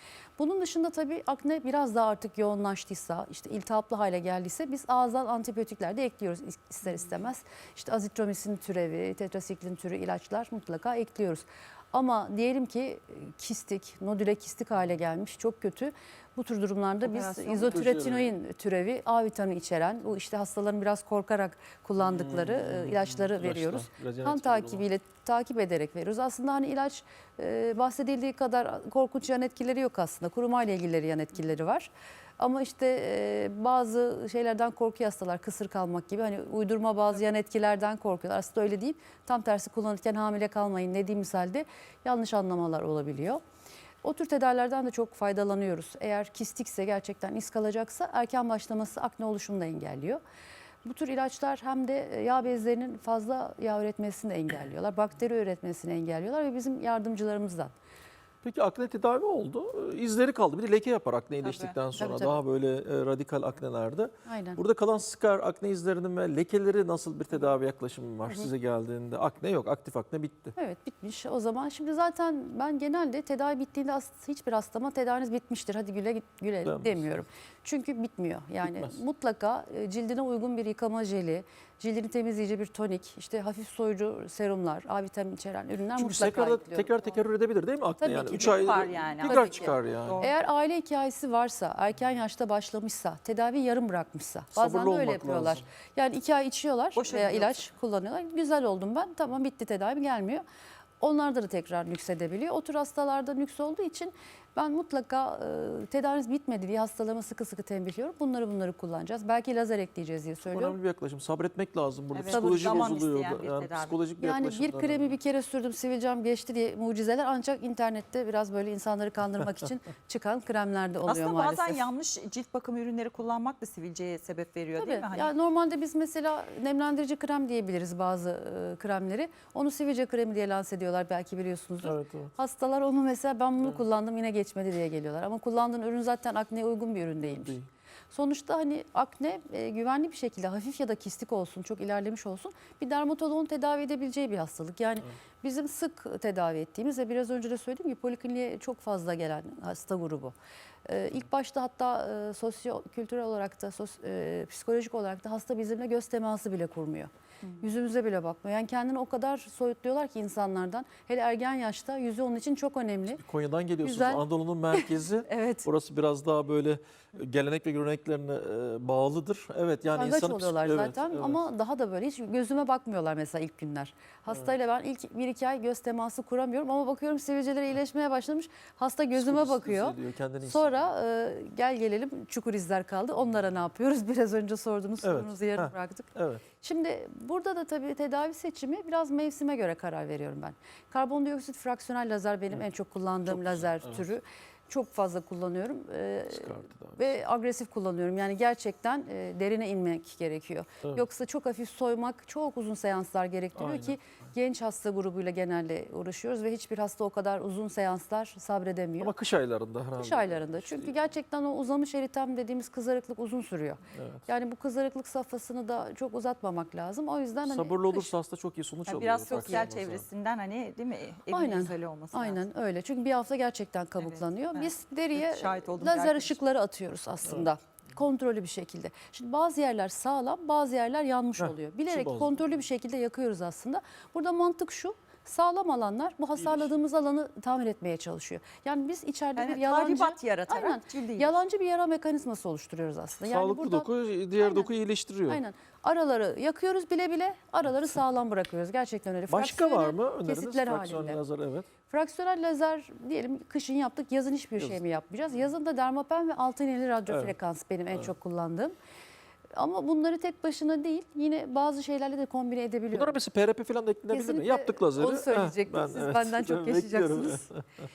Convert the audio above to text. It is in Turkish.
Bunun dışında tabii akne biraz daha artık yoğunlaştıysa, işte iltihaplı hale geldiyse biz ağızdan antibiyotikler de ekliyoruz ister istemez. İşte azitromisin türevi, tetrasiklin türü ilaçlar mutlaka ekliyoruz. Ama diyelim ki e, kistik, nodüle kistik hale gelmiş çok kötü. Bu tür durumlarda biz Operasyon izotretinoin türevi A vitamini içeren bu işte hastaların biraz korkarak kullandıkları e, ilaçları İlaçlar, veriyoruz. rejeneratif Kan takibiyle takip ederek veriyoruz. Aslında hani ilaç e, bahsedildiği kadar korkunç yan etkileri yok aslında. Kurumayla ilgili yan etkileri var. Ama işte e, bazı şeylerden korkuyor hastalar kısır kalmak gibi hani uydurma bazı yan etkilerden korkuyorlar. Aslında öyle değil. Tam tersi kullanırken hamile kalmayın dediğimiz halde yanlış anlamalar olabiliyor. O tür tedavilerden de çok faydalanıyoruz. Eğer kistikse gerçekten iz kalacaksa erken başlaması akne oluşumunu da engelliyor. Bu tür ilaçlar hem de e, yağ bezlerinin fazla yağ üretmesini engelliyorlar. Bakteri üretmesini engelliyorlar ve bizim yardımcılarımızdan. Peki akne tedavi oldu. Ee, İzleri kaldı. Bir de leke yapar akne iyileştikten sonra. Tabii, tabii. Daha böyle e, radikal aknelerde. Aynen. Burada kalan skar, akne izlerinin ve lekeleri nasıl bir tedavi yaklaşımı var size geldiğinde? Akne yok, aktif akne bitti. Evet bitmiş. O zaman şimdi zaten ben genelde tedavi bittiğinde hiçbir hastama tedaviniz bitmiştir. Hadi güle güle Demez. demiyorum. Çünkü bitmiyor. Yani Bitmez. mutlaka e, cildine uygun bir yıkama jeli, cildini temizleyici bir tonik, işte hafif soyucu serumlar, A vitamini içeren ürünler Çünkü mutlaka tekrar, ekliyorum. tekrar tekerrür edebilir değil mi akne? Tabii yani ki. 3 ay Var yani. tekrar Tabii ki. çıkar yani. Doğru. Eğer aile hikayesi varsa, erken yaşta başlamışsa, tedavi yarım bırakmışsa, bazen Sabırlı de öyle olmak yapıyorlar. lazım. Yani iki ay içiyorlar Boşa veya gidiyorsun. ilaç kullanıyorlar. Güzel oldum ben, tamam bitti tedavi gelmiyor. Onlarda da tekrar nüksedebiliyor. O tür hastalarda nüks olduğu için ben mutlaka e, tedaviniz bitmedi diye hastalarıma sıkı sıkı tembihliyorum. Bunları bunları kullanacağız. Belki lazer ekleyeceğiz diye söylüyorum. Önemli bir yaklaşım. Sabretmek lazım burada. Evet, Psikoloji zaman bozuluyor. isteyen bir Yani tedavi. psikolojik bir Yani yaklaşım. bir kremi bir kere sürdüm sivilcem geçti diye mucizeler ancak internette biraz böyle insanları kandırmak için çıkan kremlerde oluyor Aslında maalesef. bazen yanlış cilt bakım ürünleri kullanmak da sivilceye sebep veriyor Tabii. değil mi? Hani Yani normalde biz mesela nemlendirici krem diyebiliriz bazı e, kremleri. Onu sivilce kremi diye lanse ediyorlar belki biliyorsunuzdur. Evet, evet. Hastalar onu mesela ben bunu kullandım yine geçmedi diye geliyorlar. Ama kullandığın ürün zaten akneye uygun bir ürün değilmiş. Değil. Sonuçta hani akne e, güvenli bir şekilde hafif ya da kistik olsun, çok ilerlemiş olsun bir dermatoloğun tedavi edebileceği bir hastalık. Yani bizim sık tedavi ettiğimiz ve biraz önce de söylediğim gibi polikliniğe çok fazla gelen hasta grubu. E, ilk başta hatta e, sosyo kültürel olarak da sos, e, psikolojik olarak da hasta bizimle göz teması bile kurmuyor. Yüzümüze bile bakmıyor. Yani kendini o kadar soyutluyorlar ki insanlardan. Hele ergen yaşta yüzü onun için çok önemli. Konya'dan geliyorsunuz. Güzel. Anadolu'nun merkezi. Evet. Orası biraz daha böyle gelenek ve göreneklerine e, bağlıdır. Evet yani Utangaç insan oluyorlar evet, zaten evet. ama daha da böyle hiç gözüme bakmıyorlar mesela ilk günler. Hastayla ben ilk bir iki ay göz teması kuramıyorum ama bakıyorum sivilceleri iyileşmeye başlamış. Hasta gözüme bakıyor. hissediyor, Sonra e, gel gelelim çukur izler kaldı. Onlara ne yapıyoruz? Biraz önce sorduğunuz Evet. sorunuzu yarım bıraktık. Evet. Şimdi burada da tabii tedavi seçimi biraz mevsime göre karar veriyorum ben. Karbondioksit fraksiyonel lazer benim en çok kullandığım Çok güzel, lazer evet. Çok fazla kullanıyorum. Tedavi. ve agresif kullanıyorum. Yani gerçekten e, derine inmek gerekiyor. Evet. Yoksa çok hafif soymak çok uzun seanslar gerektiriyor Aynen. ki genç hasta grubuyla genelde uğraşıyoruz ve hiçbir hasta o kadar uzun seanslar sabredemiyor. Ama kış aylarında herhalde. Kış aylarında. Çünkü gerçekten o uzamış eritem dediğimiz kızarıklık uzun sürüyor. Evet. Yani bu kızarıklık safhasını da çok uzatmamak lazım. O yüzden hani Sabırlı kış- olursa hasta çok iyi sonuç Yani alıyor. biraz sosyal çevresinden hani değil mi? Evin Aynen, olması lazım. Aynen öyle. Çünkü bir hafta gerçekten kabuklanıyor. evet. Biz deriye şahit oldum lazer ışıkları atıyoruz aslında. kontrollü bir şekilde. Şimdi bazı yerler sağlam, bazı yerler yanmış oluyor. Bilerek kontrollü bir şekilde yakıyoruz aslında. Burada mantık şu. Sağlam alanlar bu hasarladığımız alanı tamir etmeye çalışıyor. Yani biz içeride Yani bir yalancı tahribat yaratarak Aynen. cildi yalancı bir yara mekanizması oluşturuyoruz aslında. Yani Sağlıklı burada- doku diğer Aynen. dokuyu iyileştiriyor. Aynen. Araları yakıyoruz bile bile, araları sağlam bırakıyoruz. Gerçekten öyle. Başka var mı öneriniz? Kesitler Fraksiyon halinde. lazer evet. Fraksiyonel lazer diyelim kışın yaptık, yazın hiçbir şey Yazın. mi yapmayacağız? Yazın da dermapen ve altın iğneli radyo Evet. frekans benim en çok kullandığım. Ama bunları tek başına değil, yine bazı şeylerle de kombine edebiliyorum. Bunlara mesela PRP falan da eklenebilir mi? Yaptık lazeri. Onu söyleyecektim. Heh, ben- Siz evet. benden çok yaşayacaksınız.